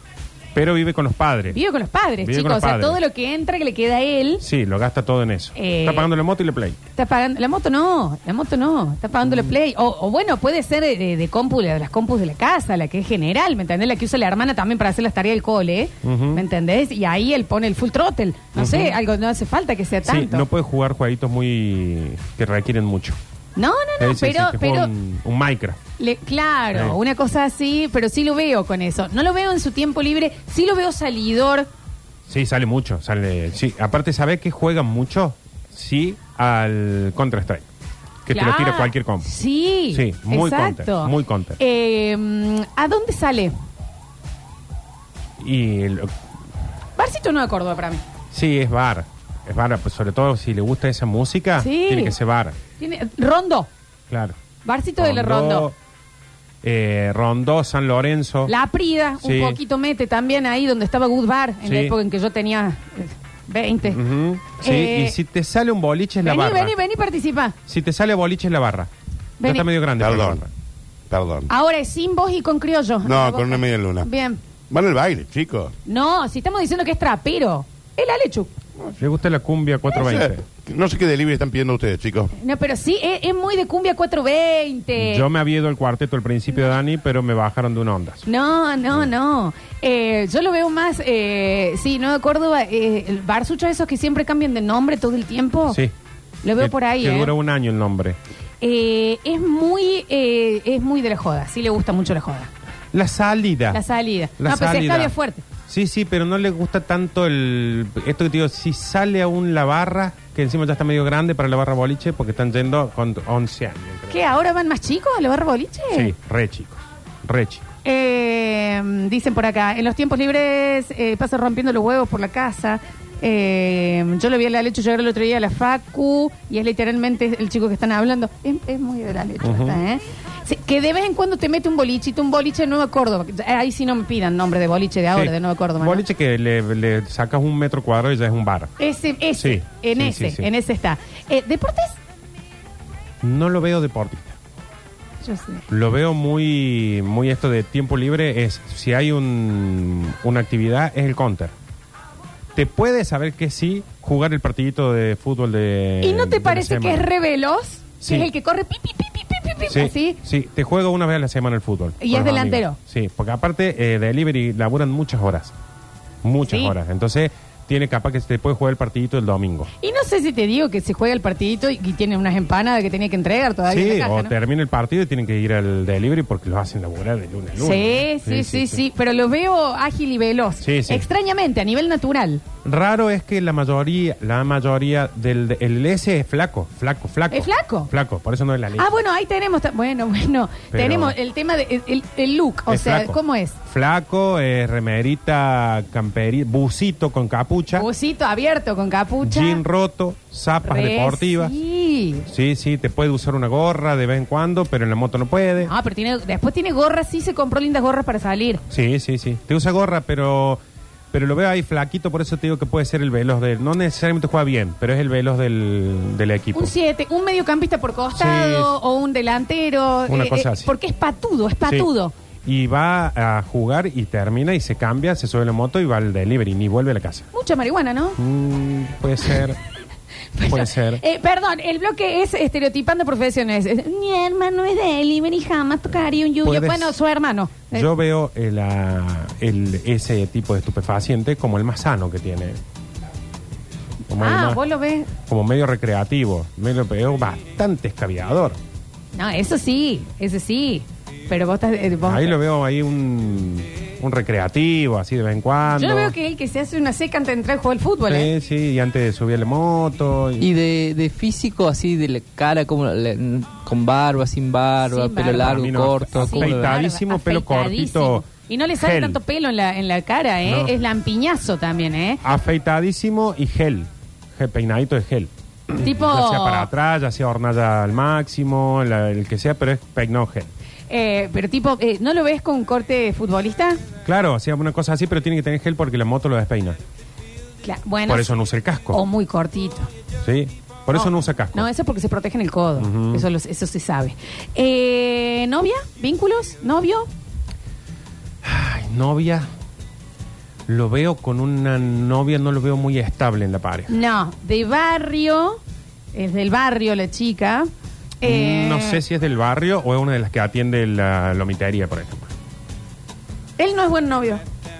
Pero vive con los padres. Vive con los padres, Vive chicos. con los o sea, padres. todo lo que entra que le queda a él, Sí, lo gasta todo en eso. Eh. Está pagando la moto y la play. está pagando. La moto no, la moto no, está pagando Mm. la Play. O, o bueno, puede ser de, de- de compu, de las compus de la casa, la que es general, ¿me entendés? La que usa la hermana también para hacer las tareas del cole, ¿eh? Ujú. ¿me entendés? Y ahí él pone el full throttle. No sé, algo no hace falta que sea Sí, tanto. no puede jugar jueguitos muy que requieren mucho. no, no, no, Es decir, pero, que juega pero un, un Minecraft. Le- claro, Sí. una cosa así, pero sí lo veo con eso. No lo veo en su tiempo libre, sí lo veo salidor. Sí, sale mucho, sale. Sí, aparte sabes que juegan mucho sí al Counter Strike, que te lo tira Claro. cualquier comp. Sí, Sí, muy exacto. counter, muy counter. Eh, mm, ¿A dónde sale? Y el- Barcito Nueva Córdoba para mí. sí es bar, es bar, pues, sobre todo si le gusta esa música, Sí. tiene que ser bar, Tiene, Rondo, claro. Barcito de la Rondo. eh, Rondó, San Lorenzo. La Aprida, Sí. un poquito mete también ahí donde estaba Good Bar, en la Sí. época en que yo tenía eh, 20. Ujú, Sí, Eh, y si te sale un boliche es la vení, barra. vení, vení, participa. Si te sale boliche es la barra. Ya Vení. está medio grande. para la Perdón. barra. Perdón. Ahora es sin voz y con criollo. No, con una media luna. Ah, Bien. Van al baile, chicos. No, si estamos diciendo que es trapero. El Alechu. Le gusta la cumbia O sea, 420. no sé qué delivery están pidiendo ustedes, chicos. No, pero sí, es, es muy de cumbia 420. Yo me había ido al cuarteto al principio de Dani, pero me bajaron de una onda. No, no, no. Eh, yo lo veo más, eh, sí, no de Córdoba, eh, el bar sucho esos que siempre cambian de nombre todo el tiempo. Sí. Lo veo Que- por ahí. Que eh. dura un año el nombre. Eh, es muy, eh, es muy de la joda. Sí le gusta mucho la joda. La salida. La salida. La no, pero se salida. escabia fuerte. Sí, sí, pero no le gusta tanto el... Esto que te digo, si sale aún la barra, que encima ya está medio grande para la barra boliche, porque están yendo con 11 años. creo. ¿Qué? ¿Ahora van más chicos a la barra boliche? Sí, re chicos. Re chicos. Eh, dicen por acá, en los tiempos libres eh, pasa rompiendo los huevos por la casa. Eh, yo lo vi a la leche llegar el otro día a la Facu y es literalmente el chico que están hablando. Es, es muy de la leche, ¿verdad, eh? Sí, que de vez en cuando te mete un bolichito, un boliche de Nueva Córdoba. Eh, Ahí sí no me pidan nombre de boliche de ahora, Sí. de Nueva Córdoba. ¿no? Boliche que le, le sacas un metro cuadrado y ya es un bar. Ese, ese, Sí, en sí, ese, sí, sí. en ese está. Eh, ¿Deportes? No lo veo deportista. Yo sé. Lo veo muy, muy esto de tiempo libre es si hay un, una actividad es el counter. Te puede saber que sí jugar el partidito de fútbol de. ¿Y no de te la parece que semana. es re veloz? Sí. Que es el que corre pi, pi, pi, pi, pi, pi, Sí, así. sí, te juega una vez a la semana el fútbol. Y con es los delantero. amigos. Sí, porque aparte eh, delivery laburan muchas horas, muchas Sí. horas. Entonces tiene capaz que se te puede jugar el partidito el domingo. Y no sé si te digo que se juega el partidito y, y tiene unas empanadas que tenía que entregar todavía. en Sí, la caja, o ¿no? termina el partido y tienen que ir al delivery porque los hacen laburar de lunes a sí, lunes. sí, sí, sí, pero lo veo ágil y veloz. Sí, sí. Extrañamente, a nivel natural. Raro es que la mayoría, la mayoría del el S es flaco, flaco, flaco. ¿Es flaco? Flaco, por eso no es la ley. Ah, bueno, ahí tenemos, ta- bueno, bueno, Pero- tenemos el tema del el, el look, o Es sea, flaco. ¿cómo es? Flaco, eh, remerita, camperita, busito con capucha, Busito abierto con capucha. jean roto, zapas Re- deportivas. Sí. Sí, sí, te puede usar una gorra de vez en cuando, pero en la moto no puede. Ah, pero tiene, después tiene gorras, sí se compró lindas gorras para salir. Sí, sí, sí. Te usa gorra, pero pero lo veo ahí flaquito, por eso te digo que puede ser el veloz del... No necesariamente juega bien, pero es el veloz del, del equipo. Un 7, un mediocampista por costado Sí. o un delantero. eh, Una cosa así. Porque es patudo, es patudo. Sí. Y va a jugar y termina y se cambia, se sube a la moto y va al delivery, ni vuelve a la casa. Mucha marihuana, ¿no? Mm, puede ser. puede ser. Eh, perdón, el bloque es estereotipando profesiones. Es, Mi hermano es delivery, jamás tocaría un yuyo. Puedes- Bueno, su hermano. Eh, Yo veo el, ah, el- ese tipo de estupefaciente como el más sano que tiene. Como el ah, más- vos lo ves. como medio recreativo. Me lo veo bastante escabiador. No, eso sí, ese sí. Pero vos estás. eh, vos- Ahí lo veo ahí un, un recreativo, así de vez en cuando. Yo lo veo que es el que se hace una seca antes de entrar al juego al fútbol. ¿eh? Sí, sí, y antes de subir a la moto. y- Y de, de físico, así, de la cara, como la- con barba, sin barba, Sin pelo barba. largo, Camino corto. Sí. ¿cómo lo ves? afeitadísimo, pelo Afeitadísimo. cortito, Y no le sale Gel. tanto pelo en la, en la cara, ¿eh? No. Es lampiñazo también, ¿eh? Afeitadísimo y gel. Ge- Peinadito de gel. Tipo. Ya sea para atrás, ya sea hornalla al máximo, la- el que sea, pero es peinado gel. eh, pero tipo, eh, ¿no lo ves con corte futbolista? Claro, hacía una cosa así, pero tiene que tener gel porque la moto lo despeina. Cla- bueno. Por eso no usa el casco. O muy cortito. ¿Sí? Por eso no usa casco. Oh. No, eso porque se protege en el codo. Ujú. eso, lo- eso se sabe. Eh, ¿Novia? ¿Vínculos? ¿Novio? Ay, novia. Lo veo con una novia, no lo veo muy estable en la pareja. No, de barrio. Es del barrio la chica. Eh, No sé si es del barrio o es una de las que atiende la lomitería, por ejemplo. Él no es buen novio.